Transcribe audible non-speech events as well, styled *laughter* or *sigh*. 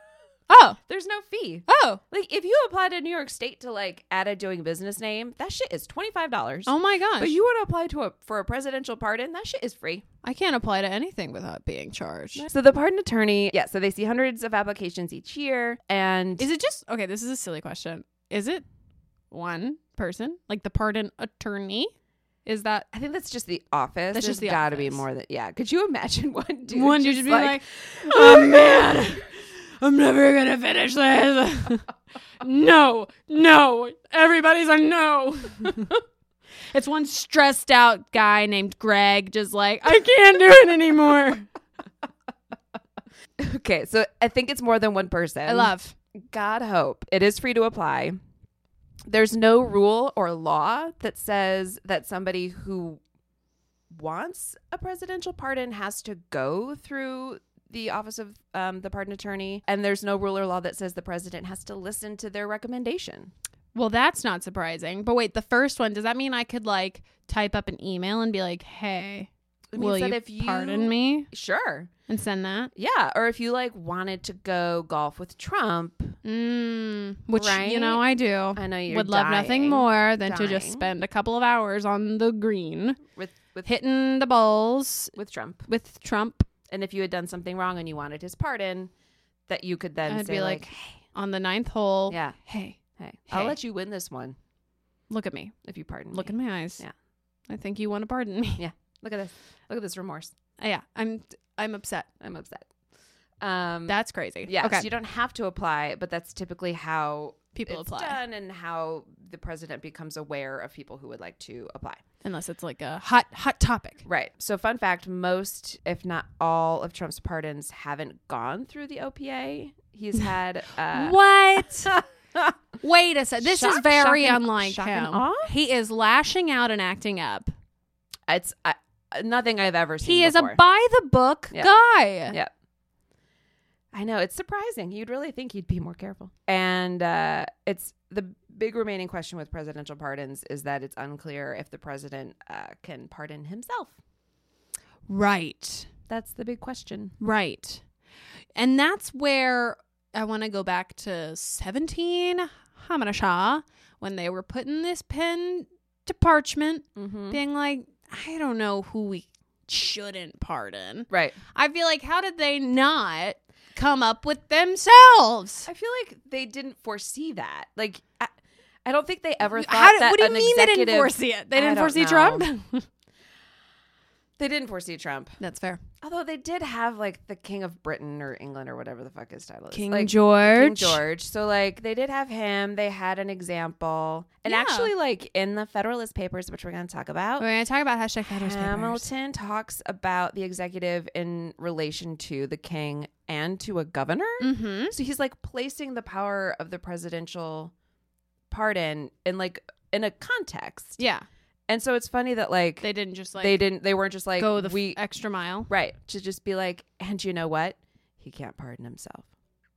Oh, There's no fee. oh, Like if you apply to New York State to like add a doing business name, that shit is twenty five dollars. oh my gosh! But you want to apply to a for a presidential pardon? That shit is free. I can't apply to anything without being charged. So the pardon attorney, yeah. So they see hundreds of applications each year, and Is it just okay? This is a silly question. Is it one person, like the pardon attorney? Is that I think that's just the office. That's There's just the gotta be office. more than yeah. Could you imagine *laughs* one dude? one dude just just be like, "Oh man, I'm never gonna finish this. *laughs* no, no, everybody's a no." *laughs* it's one stressed out guy named Greg, just like I can't do it anymore. *laughs* okay. So I think it's more than one person. *laughs* I love. God hope it is free to apply. There's no rule or law that says that somebody who wants a presidential pardon has to go through the office of um, the pardon attorney, and there's no rule or law that says the president has to listen to their recommendation. Well, that's not surprising. But wait, the first one does that mean I could like type up an email and be like, "Hey, It means will that you, if you- pardon me Sure, and send that?" yeah. Or if you like wanted to go golf with Trump, Mm, which you know Right? I do. I know you Would love nothing more than to just Dying. spend a couple of hours on the green, with with hitting the balls with Trump. with Trump And if you had done something wrong and you wanted his pardon, that you could then I'd say be like, like, on the ninth hole. yeah, Hey, hey, I'll Hey. let you win this one look at me. if you pardon. Look me. in my eyes. Yeah. I think you want to pardon me. *laughs* Yeah. Look at this. Look at this remorse. Uh, yeah. I'm. I'm upset. I'm upset. Um, That's crazy. yeah. Okay. So you don't have to apply, but that's typically how people it's apply done and how the president becomes aware of people who would like to apply. unless it's like a hot hot topic. Right. So, fun fact most, if not all, of Trump's pardons haven't gone through the OPA. *laughs* He's had. Uh, *laughs* What? Wait a sec. This is Shock, very shock and- unlike shock him. and awe? He is lashing out and acting up. It's uh, nothing I've ever seen. He is a before. by the book Yeah. guy. Yep. I know it's surprising. You'd really think he'd be more careful. And uh, it's the big remaining question with presidential pardons is that it's unclear if the president uh, can pardon himself. Right. That's the big question. Right. And that's where I want to go back to 17 Hamanashah when they were putting this pen to parchment, Mm-hmm. being like, I don't know who we shouldn't pardon. Right. I feel like, how did they not come up with themselves? I feel like they didn't foresee that. Like, I, I don't think they ever thought How, that. what do you an mean they didn't executive- foresee it? They I didn't don't foresee know. Trump? They didn't foresee Trump. *laughs* That's fair. Although they did have like the King of Britain or England or whatever the fuck his title is. King Like, George. King George. So like they did have him. They had an example, and Yeah. actually like in the Federalist Papers, which we're going to talk about, We're going to talk about hashtag Federalist Papers. Hamilton talks about the executive in relation to the king and to a governor. Mm-hmm. So he's like placing the power of the presidential pardon in like in a context, Yeah. and so it's funny that like They they, didn't just like, didn't they weren't just like go the f- we extra mile. right to just be like and you know what he can't pardon himself.